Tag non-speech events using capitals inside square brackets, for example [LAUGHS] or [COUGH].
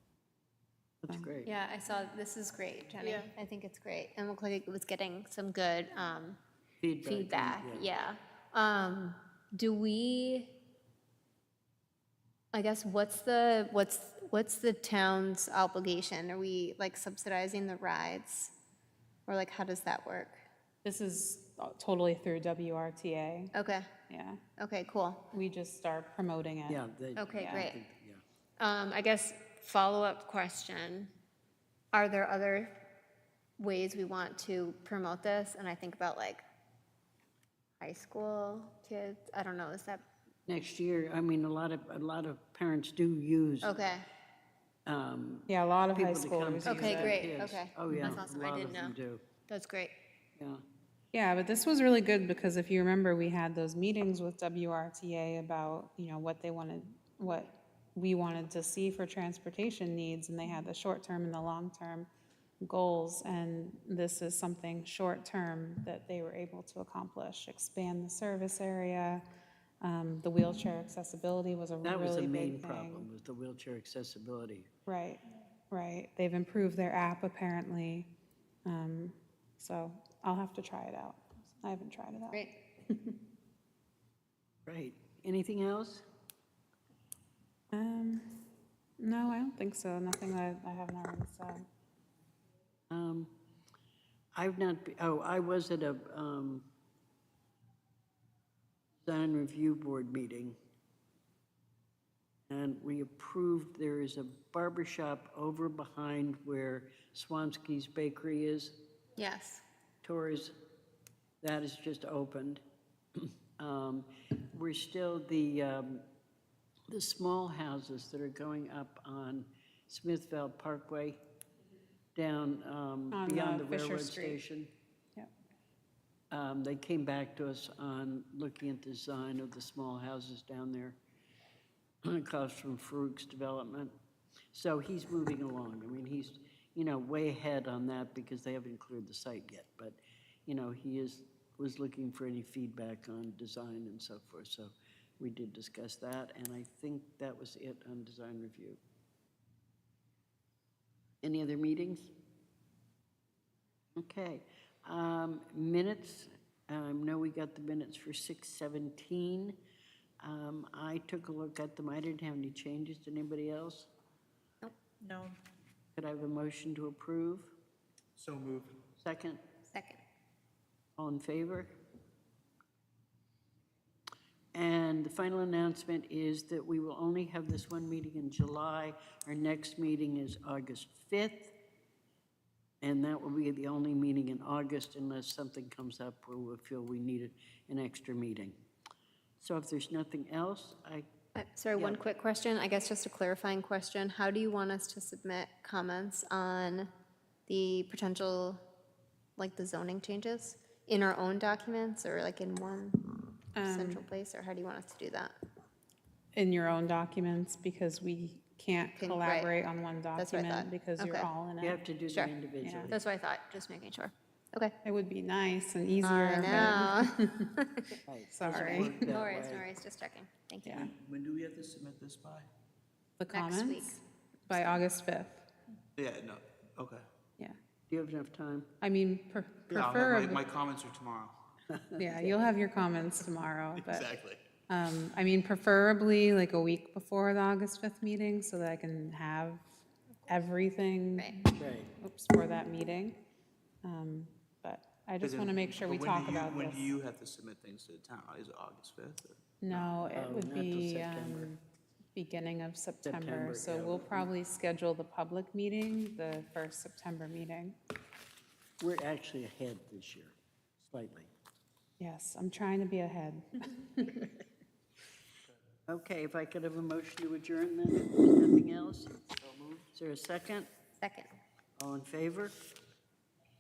That's great. Yeah, I saw, this is great, Jenny. Yeah. I think it's great. And looked like it was getting some good um, Feedback. and- feedback, yeah. Um, Do we, I guess, what's the, what's, what's the town's obligation? Are we like subsidizing the rides? Or like, how does that work? This is totally through WRTA, Okay, yeah. okay, cool. We just start promoting it. Yeah. they- Okay, I great. think- yeah. Um, I guess, follow-up question. Are there other ways we want to promote this? And I think about like high school kids, I don't know, is that, Next year, I mean, a lot of, a lot of parents do use okay, um, Yeah, a lot of high people to come. schoolers. to use Okay, their it. great, kids. okay. Oh, yeah. That's awesome. a I lot didn't of them know. do, that's great. yeah. Yeah, but this was really good because if you remember, we had those meetings with WRTA about, you know, what they wanted, what we wanted to see for transportation needs, and they had the short-term and the long-term goals, and this is something short-term that they were able to accomplish, expand the service area, um, the wheelchair accessibility was a really big That thing. was the main problem, was the wheelchair accessibility. Right, right. They've improved their app apparently. Um, so I'll have to try it out. I haven't tried it out. Great. Right. Anything else? Um, no, I don't think so. Nothing that I haven't already said. Um, I've not, be- oh, I was at a um, design review board meeting, and we approved, there is a barber shop over behind where Swansky's Bakery is, Yes, Torres, that is just opened. [CLEARS THROAT] Um, We're still the, um, the small houses that are going up on Smithville Parkway, down um, On, beyond uh, the Fisher railroad Street. station. Yep. Um, They came back to us on looking at the design of the small houses down there, [CLEARS THROAT] across from Farouk's development. So he's moving along. I mean, he's, you know, way ahead on that because they haven't cleared the site yet. But, you know, he is, was looking for any feedback on design and so forth. So we did discuss that, and I think that was it on design review. Any other meetings? Okay, um, minutes, um, no, we got the minutes for six seventeen. Um, I took a look at them, I didn't have any changes, Did anybody else? No. Could I have a motion to approve? So moved. Second, second. all in favor? And the final announcement is that we will only have this one meeting in July. Our next meeting is August fifth. And that will be the only meeting in August unless something comes up where we feel we needed an extra meeting. So if there's nothing else, I, Uh, Sorry, one quick question, I guess just a clarifying question. How do you want us to submit comments on the potential, like the zoning changes? In our own documents or like in one Um, central place, or how do you want us to do that? In your own documents because we can't Can- right. collaborate on one That's what I document thought. because you're Okay. all in you it. have to do Sure. them individually. That's what I thought, just making sure. Okay. It would be nice and I easier. but- know. Right, doesn't Sorry. [LAUGHS] work that [LAUGHS] No worries, way. no worries, just checking. Thank you. Yeah. When do we have to submit this by? The Next week. comments by August 5th. Yeah, no, okay. Yeah. Do you have enough time? I mean, pre- Yeah, I'll have preferably, my, my comments are tomorrow. yeah, you'll have your comments tomorrow, but Um, I mean, preferably like a week before the August 5th meeting so that I can have everything Right. Right. oops, for that meeting. Um, But I just want to make sure we But when do talk you- about When this. do you have to submit things to the town? Is it August fifth? No, it um, Oh, would not till be September. um, beginning of September. September, So yeah. we'll probably schedule the public meeting, the first September meeting. We're actually ahead this year, slightly. Yes, I'm trying to be ahead. Okay, if I could have a motion to adjourn then, if there's nothing else? Is there a second? Second. All in favor?